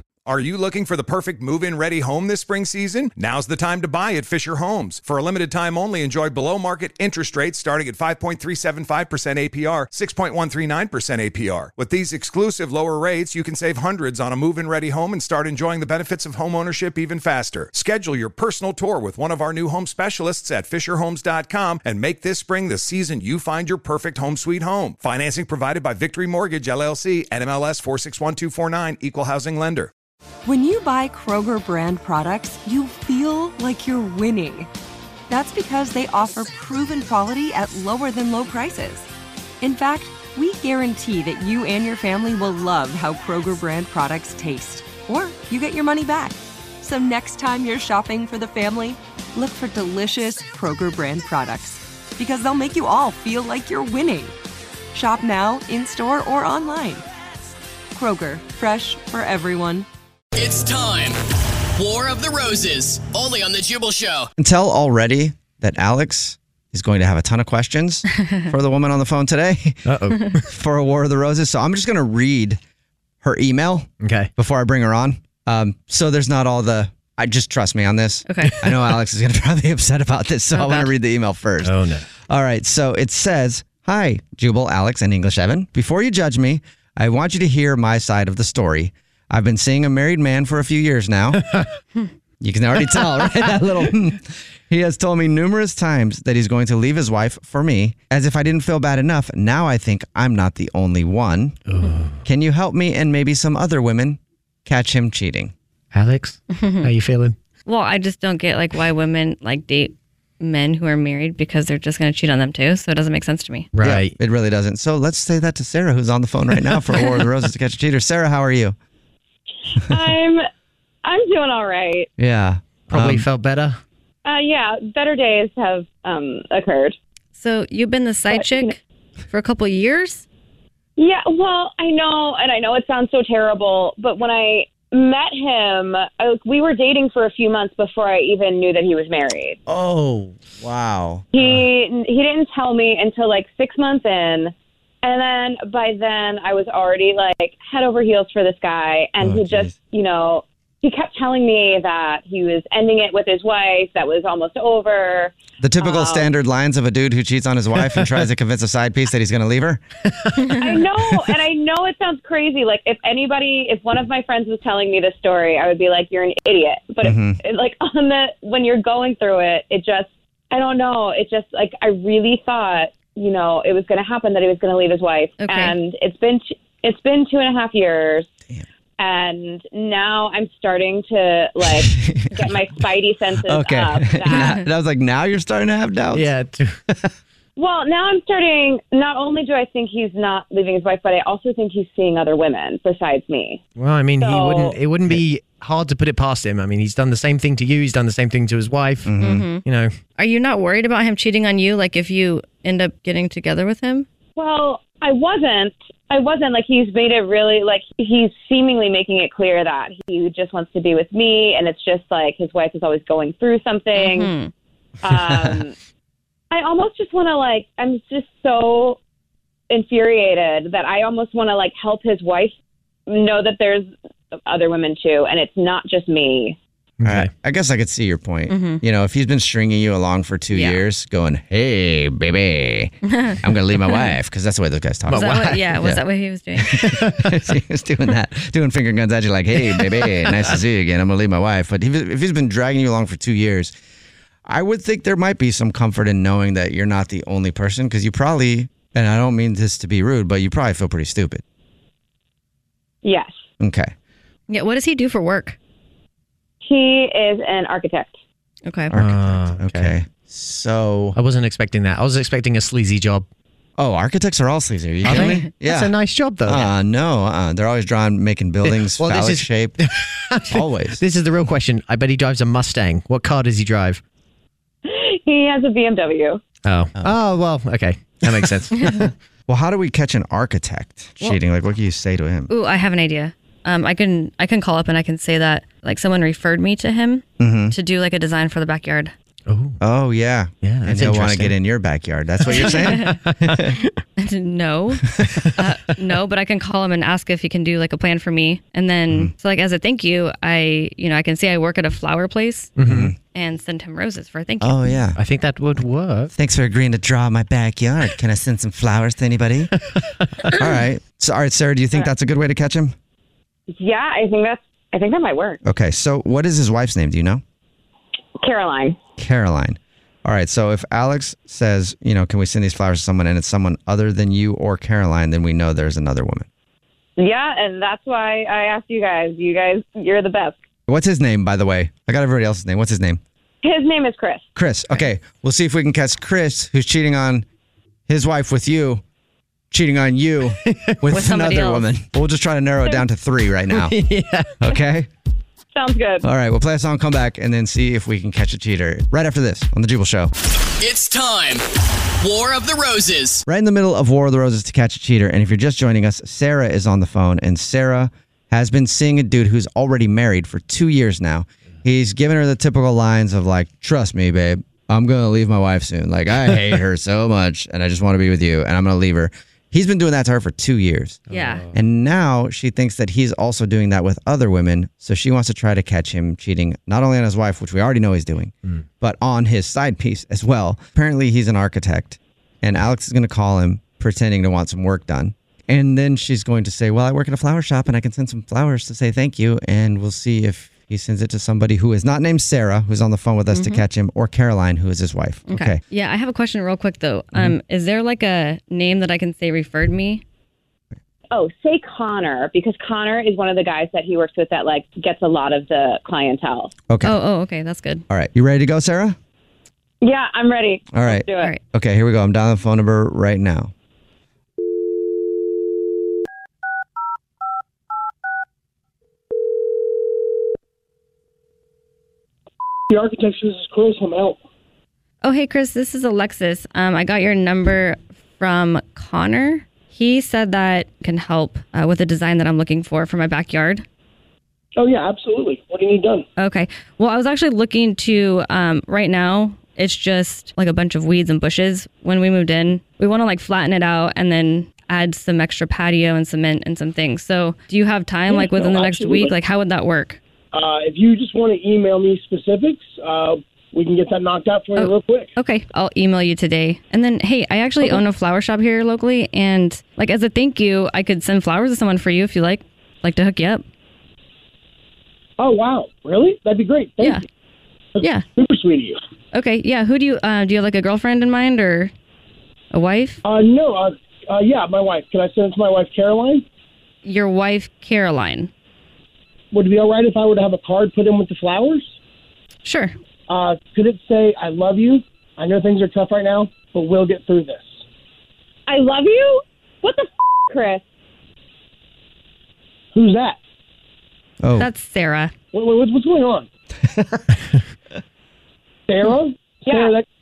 Are you looking for the perfect move in ready home this spring season? Now's the time to buy at Fisher Homes. For a limited time only, enjoy below market interest rates starting at 5.375% APR, 6.139% APR. With these exclusive lower rates, you can save hundreds on a move in ready home and start enjoying the benefits of home ownership even faster. Schedule your personal tour with one of our new home specialists at FisherHomes.com and make this spring the season you find your perfect home sweet home. Financing provided by Victory Mortgage, LLC, NMLS 461249, Equal Housing Lender. When you buy Kroger brand products, you feel like you're winning. That's because they offer proven quality at lower than low prices. In fact, we guarantee that you and your family will love how Kroger brand products taste, or you get your money back. So next time you're shopping for the family, look for delicious Kroger brand products because they'll make you all feel like you're winning. Shop now, in store, or online. Kroger, fresh for everyone. It's time. War of the Roses, only on The Jubal Show. And tell already that Alex is going to have a ton of questions for the woman on the phone today Uh-oh. for a War of the Roses. So I'm just going to read her email Okay. before I bring her on. Um, so there's not all the. I just trust me on this. Okay. I know Alex is going to probably be upset about this, so I want God. to read the email first. Oh, no. All right. So it says, Hi, Jubal, Alex, and English Evan. Before you judge me, I want you to hear my side of the story. I've been seeing a married man for a few years now. you can already tell, right? That little. hmm. he has told me numerous times that he's going to leave his wife for me. As if I didn't feel bad enough, now I think I'm not the only one. Can you help me and maybe some other women catch him cheating? Alex, how you feeling? Well, I just don't get like why women like date men who are married because they're just going to cheat on them too. So it doesn't make sense to me. Right. Yeah, it really doesn't. So let's say that to Sarah, who's on the phone right now for War of the Roses to catch a cheater. Sarah, how are you? I'm I'm doing all right. Yeah. Probably Um, felt better. Uh, yeah, better days have um, occurred. So you've been the side chick for a couple years? Yeah, well, I know, and I know it sounds so terrible, but when I met him, I, like, we were dating for a few months before I even knew that he was married. Oh, wow. He he didn't tell me until like six months in, and then by then I was already like head over heels for this guy, and Oh, he geez. just you know he kept telling me that he was ending it with his wife, that was almost over. The typical Um, standard lines of a dude who cheats on his wife and tries to convince a side piece that he's going to leave her. I know, and I know it sounds crazy. Like if anybody, if one of my friends was telling me this story, I would be like, "You're an idiot." But Mhm. if, like on the when you're going through it, it just I don't know. It just like I really thought, you know, it was going to happen that he was going to leave his wife, Okay. and it's been t- it's been two and a half years. And now I'm starting to like get my spidey senses Oh, Okay. up. That, and I was like, now you're starting to have doubts. Yeah. too. well, now I'm starting. Not only do I think he's not leaving his wife, but I also think he's seeing other women besides me. Well, I mean, he So- wouldn't. It wouldn't be hard to put it past him. I mean, he's done the same thing to you. He's done the same thing to his wife. You know. Are you not worried about him cheating on you? Like if you end up getting together with him? Well, I wasn't. I wasn't like he's made it really like he's seemingly making it clear that he just wants to be with me, and it's just like his wife is always going through something. Mhm. Um, I almost just want to like. I'm just so infuriated that I almost want to like help his wife know that there's other women too, and it's not just me. All right. I guess I could see your point. You know, if he's been stringing you along for two Mm-hmm. Yeah. years, going, hey, baby, I'm going to leave my wife, because that's the way those guys talk. My Was that what, yeah, was Yeah. that what he was doing? he was doing that, doing finger guns at you, like, "Hey, baby, nice to see you again. I'm gonna leave my wife." But if, if he's been dragging you along for two years, I would think there might be some comfort in knowing that you're not the only person, because you probably, and I don't mean this to be rude, but you probably feel pretty stupid. Yes, Okay, Yeah, what does he do for work? he is an architect. Okay. Architect. Ah, okay. So, I wasn't expecting that. I was expecting a sleazy job. Oh, architects are all sleazy. Are you Are kidding they? me? Yeah. That's a nice job, though. Uh, no, uh, they're always drawing, making buildings Well, this phallic is- shape. always. This is the real question. I bet he drives a Mustang. What car does he drive? He has a BMW. Oh. Oh, well, okay. That makes sense. Well, how do we catch an architect cheating? like, what can you say to him? Ooh, I have an idea. Um, I can I can call up and I can say that like someone referred me to him to do like a design for the backyard. oh, Oh yeah, Yeah, And that's he'll want to interesting. get in your backyard. That's what you're saying. no, uh, no, but I can call him and ask if he can do like a plan for me. And then Mm-hmm. so like as a thank you, I you know I can say I work at a flower place and send him roses for a thank you. Mm-hmm. oh yeah. I think that would work. Thanks for agreeing to draw my backyard. Can I send some flowers to anybody? all right. So, all right, Sarah. Do you think that's a good way to catch him? Yeah, I think that's. I think that might work. Okay. So, what is his wife's name? Do you know? Caroline. Caroline. All right. So, if Alex says, you know, can we send these flowers to someone, and it's someone other than you or Caroline, then we know there's another woman. Yeah, and that's why I asked you guys. You guys, you're the best. What's his name, by the way? I got everybody else's name. What's his name? His name is Chris. Chris. Okay. We'll see if we can catch Chris, who's cheating on his wife with you, cheating on you with, somebody another else. woman. We'll just try to narrow it down to three right now. Okay. Sounds good. All right. We'll play a song, come back, and then see if we can catch a cheater right after this on The Jubal Show. It's time. War of the Roses. Right in the middle of War of the Roses to catch a cheater. And if you're just joining us, Sarah is on the phone, and Sarah has been seeing a dude who's already married for two years now. He's given her the typical lines of like, "Trust me, babe, I'm gonna leave my wife soon. Like, I hate her so much, and I just want to be with you, and I'm gonna leave her." He's been doing that to her for two years. yeah. And now she thinks that he's also doing that with other women. So she wants to try to catch him cheating, not only on his wife, which we already know he's doing, but on his side piece as well. Apparently, he's an architect. And Alex is going to call him, pretending to want some work done. And then she's going to say, Well, I work at a flower shop and I can send some flowers to say thank you. And we'll see if he sends it to somebody who is not named Sarah, who's on the phone with us to catch him, or Caroline, who is his wife. Okay. Mm-hmm. Yeah, I have a question real quick though. Um, is there like a name that I can say referred me? Oh, say Connor because Connor is one of the guys that he works with that like gets a lot of the clientele. Okay. Oh, oh, okay, that's good. All right. You ready to go, Sarah? Yeah, I'm ready. All right. Do it. All right. Okay, here we go. I'm dialing the phone number right now. The architecture is Chris. I'm out. Oh, hey, Chris, this is Alexis. Um, I got your number from Connor. He said that can help uh, with a design that I'm looking for for my backyard. Oh yeah, absolutely. What do you need done? Okay. Well, I was actually looking to, um, right now, it's just like a bunch of weeds and bushes. When we moved in, we want to like flatten it out and then add some extra patio and cement and some things. So, do you have time Yeah, like within no, the next absolutely. week? Like, how would that work? Uh, if you just want to email me specifics, uh, we can get that knocked out Oh. for you real quick. Okay, I'll email you today. And then, hey, I actually own a flower shop here locally, and like as a thank you, I could send flowers to someone for you if you like, like to hook you up. Oh wow, really? That'd be great. Thank Yeah. you. That's Yeah. Super sweet of you. Okay, yeah. Who do you uh, do you have like a girlfriend in mind or a wife? Uh, no. Uh, uh, yeah, my wife. Can I send it to my wife Caroline? Your wife, Caroline. Would it be all right if I were to have a card put in with the flowers? Sure. Uh, could it say "I love you"? I know things are tough right now, but we'll get through this. I love you. What the f- Chris? Who's that? Oh, That's Sarah. What, what, what's going on? Sarah? Yeah. Sarah,